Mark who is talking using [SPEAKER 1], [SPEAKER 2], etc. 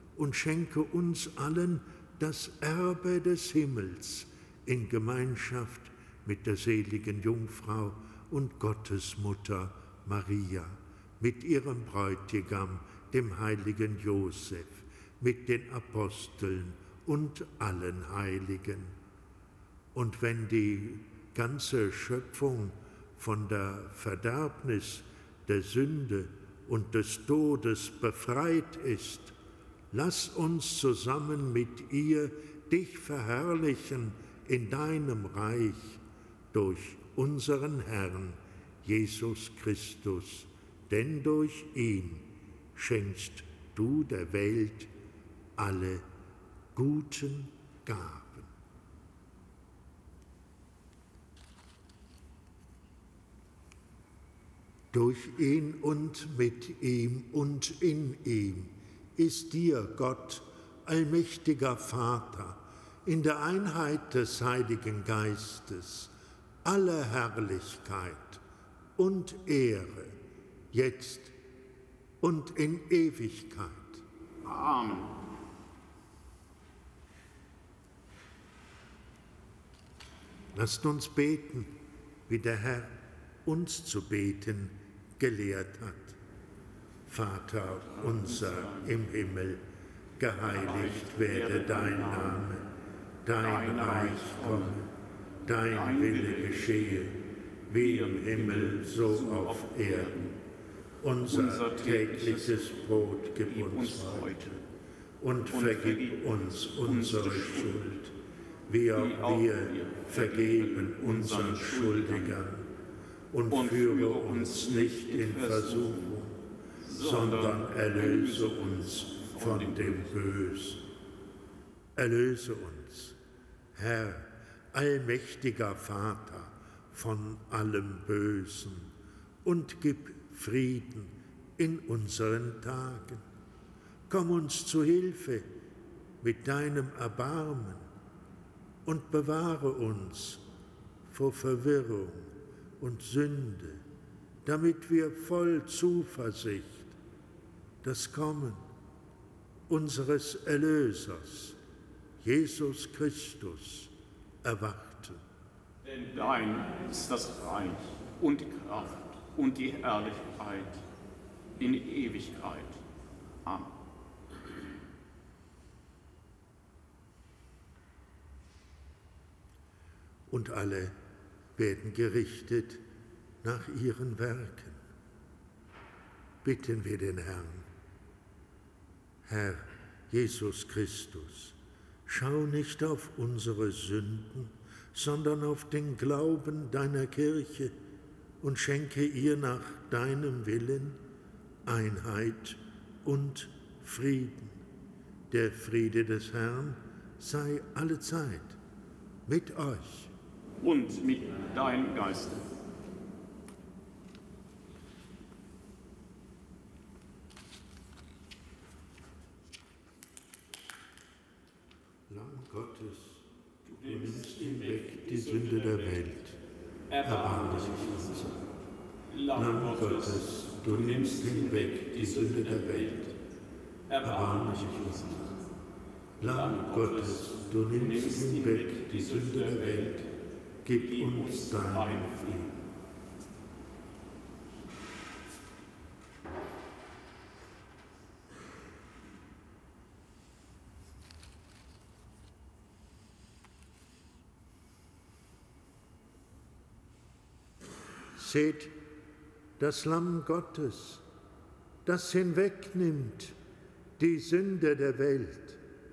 [SPEAKER 1] und schenke uns allen das Erbe des Himmels in Gemeinschaft mit der seligen Jungfrau und Gottesmutter Maria, mit ihrem Bräutigam, dem heiligen Josef, mit den Aposteln und allen Heiligen. Und wenn die ganze Schöpfung von der Verderbnis, der Sünde und des Todes befreit ist, lass uns zusammen mit ihr dich verherrlichen in deinem Reich durch unseren Herrn Jesus Christus, denn durch ihn schenkst du der Welt alle guten Gaben. Durch ihn und mit ihm und in ihm ist dir, Gott, allmächtiger Vater, in der Einheit des Heiligen Geistes, alle Herrlichkeit und Ehre, jetzt und in Ewigkeit.
[SPEAKER 2] Amen.
[SPEAKER 1] Lasst uns beten, wie der Herr uns zu beten gelehrt hat. Vater unser im Himmel, geheiligt werde dein Name, dein Reich komme, dein Wille geschehe, wie im Himmel so auf Erden. Unser tägliches Brot gib uns heute und vergib uns unsere Schuld, wie auch wir vergeben unseren Schuldigern und, und führe uns nicht in Versuchung, sondern erlöse uns von dem Bösen. Erlöse uns, Herr, allmächtiger Vater, von allem Bösen und gib Frieden in unseren Tagen. Komm uns zu Hilfe mit deinem Erbarmen und bewahre uns vor Verwirrung und Sünde, damit wir voll Zuversicht das Kommen unseres Erlösers, Jesus Christus, erwachte.
[SPEAKER 2] Denn dein ist das Reich und die Kraft und die Herrlichkeit in Ewigkeit. Amen.
[SPEAKER 1] Und alle werden gerichtet nach ihren Werken. Bitten wir den Herrn. Herr Jesus Christus, schau nicht auf unsere Sünden, sondern auf den Glauben deiner Kirche und schenke ihr nach deinem Willen Einheit und Frieden. Der Friede des Herrn sei allezeit mit euch.
[SPEAKER 2] Und mit deinem Geiste.
[SPEAKER 1] Lamm Gottes, du nimmst hinweg die Sünde der Welt. Erbarme dich unser. Lamm Gottes, du nimmst hinweg die Sünde der Welt. Erbarme dich unser. Lamm Gottes, du nimmst hinweg die Sünde der Welt. Gib uns deinen Frieden. Seht das Lamm Gottes, das hinwegnimmt die Sünde der Welt.